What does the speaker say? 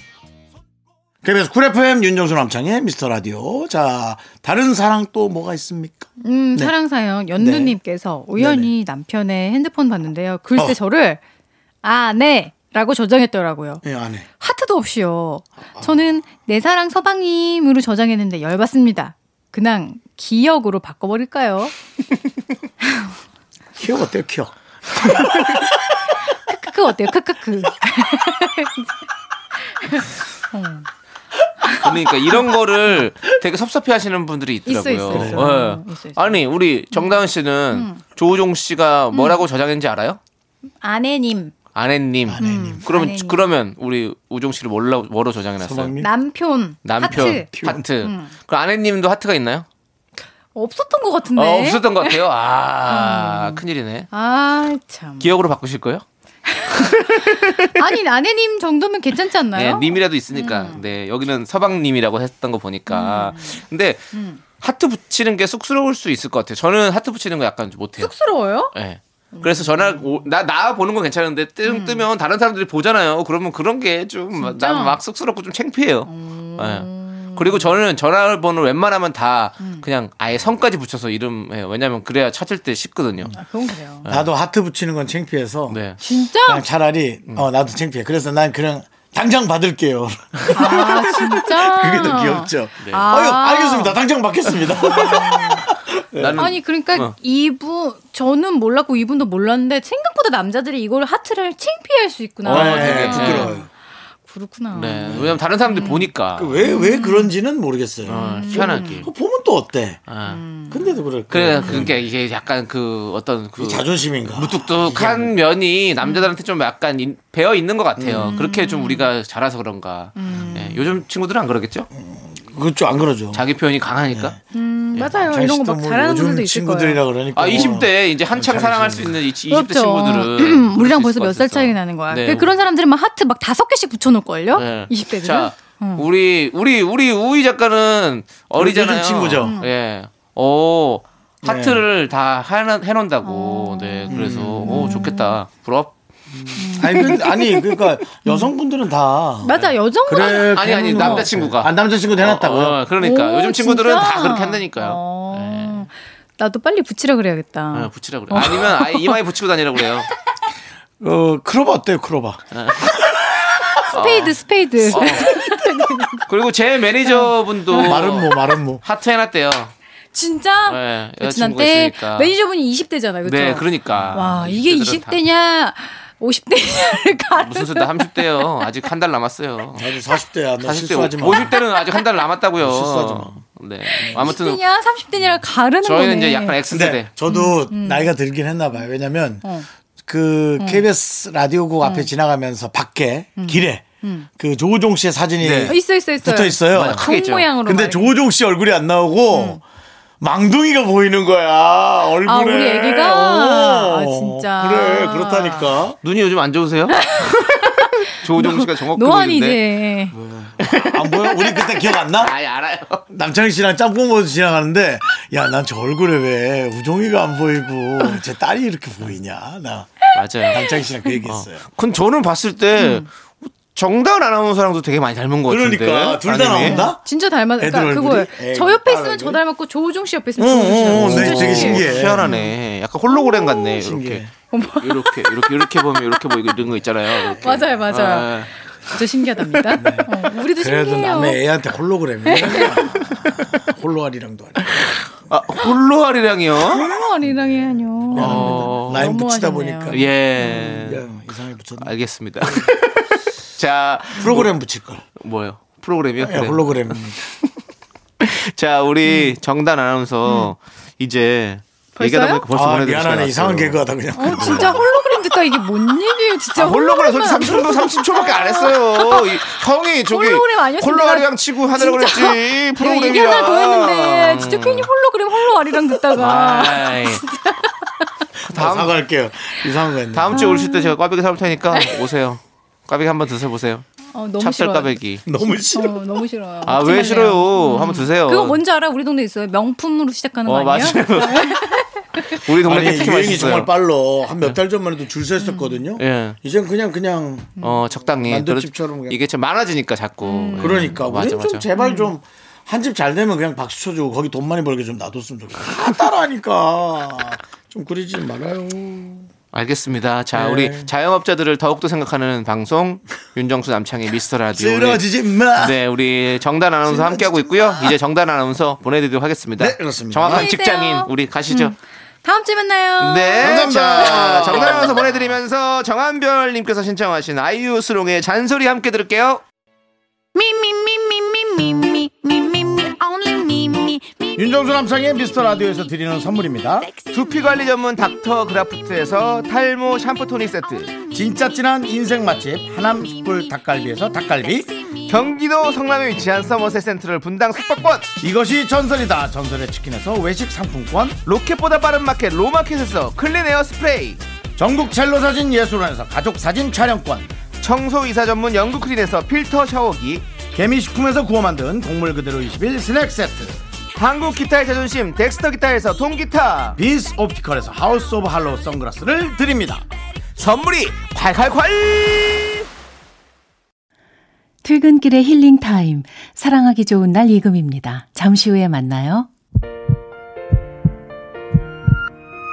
KBS 쿨 FM 윤정수 남창의 미스터 라디오 자 다른 사랑 또 뭐가 있습니까? 음, 사랑 사연 연두님께서 우연히 남편의 핸드폰 봤는데요. 글쎄 네. 어. 저를 아 네라고 저장했더라고요. 예 안해 하트도 없이요. 아. 저는 내 사랑 서방님으로 저장했는데 열받습니다. 그냥 기억으로 바꿔버릴까요? 키워 어때요 키워 크크크 어때요? 크크크. 음. 그러니까 이런 거를 되게 섭섭해하시는 분들이 있더라고요. 있어, 있어, 있어. 예. 있어, 음. 있어. 아니 우리 정다은 씨는 조우종 씨가 뭐라고 저장했는지 알아요? 아내님, 아내님. 음. 아내님. 그러면 아내님. 그러면 우리 우종 씨를 뭘로 뭐로 저장해놨어요? 서방님 남편, 남편 하트 음. 하트. 그 아내님도 하트가 있나요? 없었던 것 같은데. 어, 없었던 것 같아요. 음. 아 큰일이네. 아 참. 기억으로 바꾸실 거예요? 아니 아내님 정도면 괜찮지 네, 않나요? 음. 님이라도 있으니까. 네, 여기는 서방님이라고 했던 거 보니까. 근데 음. 하트 붙이는 게 쑥스러울 수 있을 것 같아요. 저는 하트 붙이는 거 약간 좀 못해요. 쑥스러워요? 음. 예. 그래서 전화 오- 나, 나 보는 건 괜찮은데 뜨, 뜨면 다른 사람들이 보잖아요. 그러면 그런 게 좀 난 막 쑥스럽고 좀 창피해요. 음. 예. 그리고 저는 전화번호 웬만하면 다 음. 그냥 아예 성까지 붙여서 이름 예. 왜냐면 그래야 찾을 때 쉽거든요. 아, 그건 그래요. 나도 하트 붙이는 건 창피해서 네. 진짜? 그냥 차라리 어 나도 창피해 그래서 난 그냥 당장 받을게요 아 진짜. 그게 더 귀엽죠 아. 어휴 알겠습니다 당장 받겠습니다 나는 아니 그러니까 어. 이분 저는 몰랐고 이분도 몰랐는데 생각보다 남자들이 이걸 하트를 창피할 수 있구나. 어, 네, 되게 부끄러워요 그 그렇구나. 네. 왜냐면 다른 사람들이 음. 보니까 그 왜 왜 그런지는 모르겠어요 어, 희한하게. 그거 보면 또 어때 아. 근데도 그럴까 그래 그러니까 이게 약간 그 어떤 그 이 자존심인가 무뚝뚝한 면이 음. 남자들한테 좀 약간 인- 배어 있는 것 같아요. 그렇게 좀 우리가 자라서 그런가. 음. 예, 요즘 친구들은 안 그러겠죠? 뭐. 그쪽 안 그러죠 자기 표현이 네. 강하니까. 음, 맞아요. 이런 거 막 뭐 잘하는 요즘 분들도 있을 친구들이라 거예요. 그러니까 뭐 아 20대 이제 한창 사랑할 수 있는 이 20대 친구들은 그럴 그렇죠. 우리랑 수 벌써 있을 몇 것 같아서. 살 차이 나는 거야. 네. 그 그런 사람들은 막 하트 막 다섯 개씩 붙여놓을 걸요. 네. 어? 20대들은. 어. 자, 우리 우리 우리 우이 작가는 어리잖아요. 요즘 친구죠. 네. 음. 예. 오 하트를 다 해놓- 해놓는다고. 어. 음. 네. 그래서 오 좋겠다. 부럽. 아니, 근데- 아니 그러니까 여성분들은 다 네. 맞아 여정은 그래 아니 아니 그러면- 남자친구가. 아 남자친구 해놨다고요? 어, 어, 그러니까 오, 요즘 친구들은 진짜? 다 그렇게 한다니까요. 어. 예. 나도 빨리 붙이라 그래야겠다. 아, 붙이라 어. 그래. 아니면 아예 이마에 붙이고 다니라 그래요. 어 크로바 어때요 크로바? 스페이드 스페이드. 어. 그리고 제 매니저분도 마른 모 마른 모. 하트 해놨대요. 진짜 그 네, 여자친구가 지난때 있으니까. 매니저분이 20대잖아요. 그렇죠? 네, 그러니까. 와 이게 20대들은 다 아, 20대냐 50대냐를 무슨 가르. 소리 나 30대요. 아직 한 달 남았어요. 아주 40대야 너 40대, 실수하지 마. 50대는 아직 한 달 남았다고요. 실수하지 마. 네. 아무튼 20대냐 30대냐를 가르는 거네. 저희는 이제 약간 X세대. 근데 저도 음. 음. 나이가 들긴 했나 봐요. 왜냐면 어. 그 KBS 라디오국 앞에 음. 지나가면서 밖에 길에 그 조우종 씨의 사진이 네. 어, 있어 있어 있어. 붙어 있어요. 맞아. 종 네, 크겠죠. 모양으로. 근데 막 조우종 씨 얼굴이 안 나오고 망둥이가 보이는 거야 얼굴에. 아, 우리 애기가? 어, 아, 진짜. 그래 그렇다니까. 눈이 요즘 안 좋으세요? 조우종 씨가 정확히 보는데. 노안이지. 안 보여? 우리 그때 기억 안 나? 아예 알아요. 남창희 씨랑 짬뽕 먹어서 지나가는데 야 난 저 얼굴에 왜 우종이가 안 보이고 제 딸이 이렇게 보이냐 나 맞아요. 남창희 씨랑 그 얘기했어요. 근 저는 봤을 때 음. 정다은 아나운서랑도 되게 많이 닮은 것 같은데. 그러니까 둘 다 아니면? 나온다? 진짜 닮았. 그러니까 애들 그거 얼굴이? 저 옆에 애기 있으면 딸 저 얼굴이? 닮았고 조우종 씨 옆에 있으면 응, 조우종 씨 응, 응, 닮았고. 네, 진짜 되게 신기해. 신기해. 어, 희한하네. 약간 홀로그램 같네. 신기해. 이렇게. 이렇게 이렇게 이렇게 보면 이렇게 보이고 이런 거 있잖아요. 이렇게. 맞아요, 맞아요. 아, 진짜 신기하답니다. 어, 우리도 그래도 신기해요. 남의 애한테 홀로그램이 홀로알이랑도 아니고 아, 홀로알이랑이요. 너무 어린랑이 아니요. 어, 라인 너무 붙이다 하셨네요. 보니까 예. 야, 이상하게 붙였네. 알겠습니다. 자, 프로그램 붙일 걸. 뭐요? 프로그램이요? 네. 예, 그래. 홀로그램입니다. 자, 우리 정단 아나운서 음. 이제 얘기하다 보니까 벌써 아, 보내드릴 미안하네. 시간이 이상한 왔어요. 개그하다 그냥. 어, 진짜 홀로그램 듣다 이게 뭔 얘기예요, 진짜. 아, 홀로그램 솔직히 홀로그램은- 30분, 30초밖에 안 했어요. 이, 형이 저기 홀로그램 아니었으면 홀로아리랑 내가 치고 하느라고 진짜 그랬지. 음. 내가 얘기 하나 더 했는데 진짜 괜히 홀로그램 홀로아리랑 듣다가 아이, 예. 다음 사과할게요. 이상한 거 했네. 다음 주에 오실 때 제가 꽈배기 사올 테니까 오세요. 꽈배기 한번 드셔보세요. 어, 너무 찹쌀 싫어요. 꽈배기. 너무 싫어. 어, 너무 싫어요. 아 왜 정말요. 음. 싫어요? 한번 드세요. 그거 뭔지 알아? 우리 동네 있어요. 명품으로 시작하는 어 거 아니에요? 맞아요. 우리 동네 아니 특히 유행이 맛있어요. 네. 정말 빨로 한 몇 달 전만 해도 줄 서 있었거든요. 예. 이젠 그냥 그냥 어 적당히. 만두집처럼 그렇- 그냥. 이게 참 많아지니까 자꾸. 음. 예. 그러니까 우리 맞아 좀 맞아. 제발 좀 한 집 잘 되면 그냥 박수 쳐주고 거기 돈 많이 벌게 좀 놔뒀으면 좋겠다. 다 따라하니까 좀 그러지 말아요. 알겠습니다. 자 네. 우리 자영업자들을 더욱더 생각하는 방송 윤정수 남창희 미스터 라디오. 오늘 쓰러지지 마. 네, 우리 정단 아나운서 함께하고 있고요. 이제 정단 아나운서 보내드리도록 하겠습니다. 네, 그렇습니다. 정확한 안녕히 계세요. 직장인 우리 가시죠. 다음 어. 주에 만나요. 네, 감사합니다. 자, 정단 아나운서 보내드리면서 정한별님께서 신청하신 아이유 수롱의 잔소리 함께 들을게요. 윤정수 남창의 미스터 라디오에서 드리는 선물입니다. 두피 관리 전문 닥터 그라프트에서 탈모 샴푸 토닉 세트, 진짜 진한 인생 맛집 하남 숯불 닭갈비에서 닭갈비. 경기도 성남에 위치한 서머셋 센트럴 분당 숙박권, 이것이 전설이다. 전설의 치킨에서 외식 상품권. 로켓보다 빠른 마켓 로마켓에서 클린 에어 스프레이, 전국 첼로 사진 예술원에서 가족 사진 촬영권. 청소 이사 전문 영국 클린에서 필터 샤워기, 개미식품에서 구워 만든 곡물 그대로 21 스낵 세트. 한국 기타의 자존심 덱스터 기타에서 통기타. 빈스 옵티컬에서 하우스 오브 할로우 선글라스를 드립니다. 선물이 콸콸콸! 퇴근길의 힐링 타임. 사랑하기 좋은 날 이금입니다. 잠시 후에 만나요.